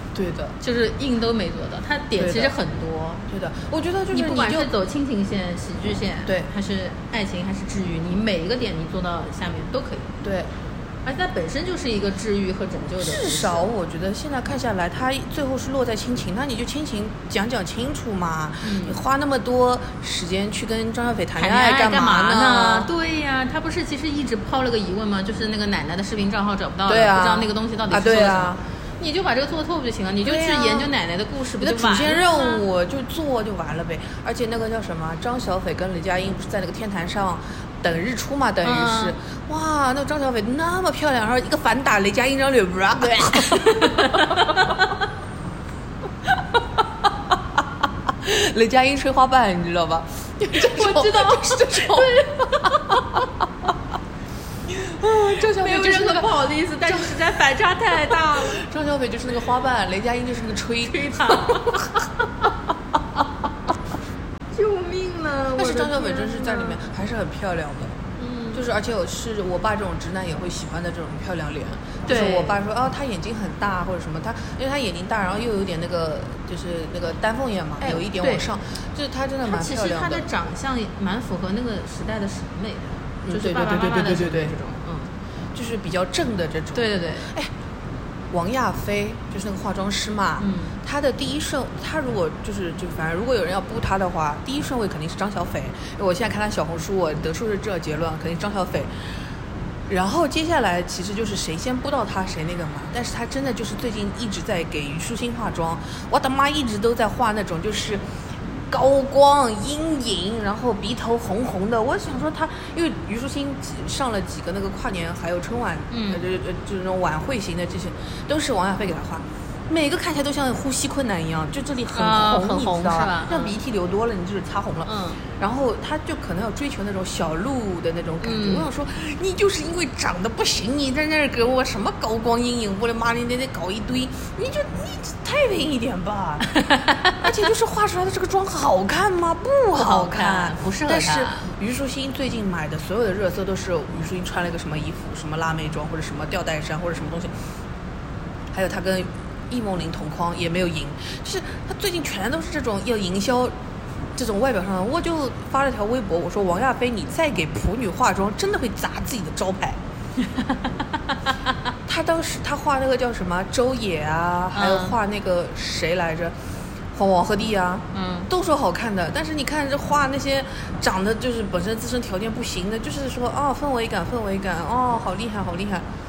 对的，就是硬都没做到。他点其实很多，对的。我觉得就是你不管就是走亲情线、喜剧线，对还是爱情，还是治愈，你每一个点你做到下面都可以。对，而且它本身就是一个治愈和拯救的。至少我觉得现在看下来，它最后是落在亲情，那你就亲情讲讲清楚嘛。嗯你花那么多时间去跟张小斐谈谈恋爱干嘛呢？对呀，他不是其实一直抛了个疑问吗？就是那个奶奶的视频账号找不到了，对啊不知道那个东西到底啊是做了什么。对啊你就把这个做透不就行了？你就去研究奶奶的故事，不就完了线任？务就做就完了呗。而且那个叫什么，张小斐跟雷佳音不是在那个天台上等日出嘛？等于是，嗯哇，那个张小斐那么漂亮，然后一个反打，雷佳音张脸，对，雷佳音吹花瓣，你知道吧？我知道，就 是这种。张小没斐就是那个好的意思，但是实在反差太大了。张小斐就是那个花瓣，雷佳音就是那个吹。吹他！救命啊！但是张小斐真是在里面，还是很漂亮的，嗯，就就是而且我是我爸这种直男也会喜欢的这种漂亮脸，就是对。我爸说哦，他眼睛很大或者什么，他因为他眼睛大，然后又有点那个就是那个丹凤眼嘛，哎有一点往上，就是他真的蛮漂亮其实他的长相蛮符合那个时代的审美的，嗯就是爸爸对对对妈妈的审对对对对美这种，嗯，就是比较正的这种。对对对，王亚飞就是那个化妆师嘛，嗯他的第一顺，他如果就是就反正如果有人要布他的话，第一顺位肯定是张小斐。因为我现在看他小红书，我得出是这结论，肯定张小斐。然后接下来其实就是谁先布到他谁那个嘛，但是他真的就是最近一直在给虞书欣化妆，我的妈，一直都在画那种就是高光阴影，然后鼻头红红的。我想说他，因为虞书欣上了几个那个跨年还有春晚，嗯呃，就是呃就是那种晚会型的这些，都是王亚飞给他画。每个看起来都像呼吸困难一样，就这里很红，啊很你知道吧嗯像鼻涕流多了，你就是擦红了。嗯然后他就可能要追求那种小鹿的那种感觉。嗯我想说，你就是因为长得不行，你在那儿给我什么高光阴影？我的妈，你得得搞一堆，你就你太平一点吧。而且就是画出来的这个妆好看吗？不好好看不适合但是虞书欣最近买的所有的热搜都是虞书欣穿了一个什么衣服，什么辣妹装或者什么吊带衫或者什么东西。还有她跟易梦玲同框也没有赢，就是她最近全都是这种要营销这种外表上的。我就发了条微博，我说王亚飞，你再给普女化妆，真的会砸自己的招牌。他当时他画那个叫什么周也啊，还有嗯画那个谁来着，黄王鹤棣啊，嗯，都说好看的，但是你看这画那些长得就是本身自身条件不行的，就是说哦氛围感氛围感哦好厉害好厉害，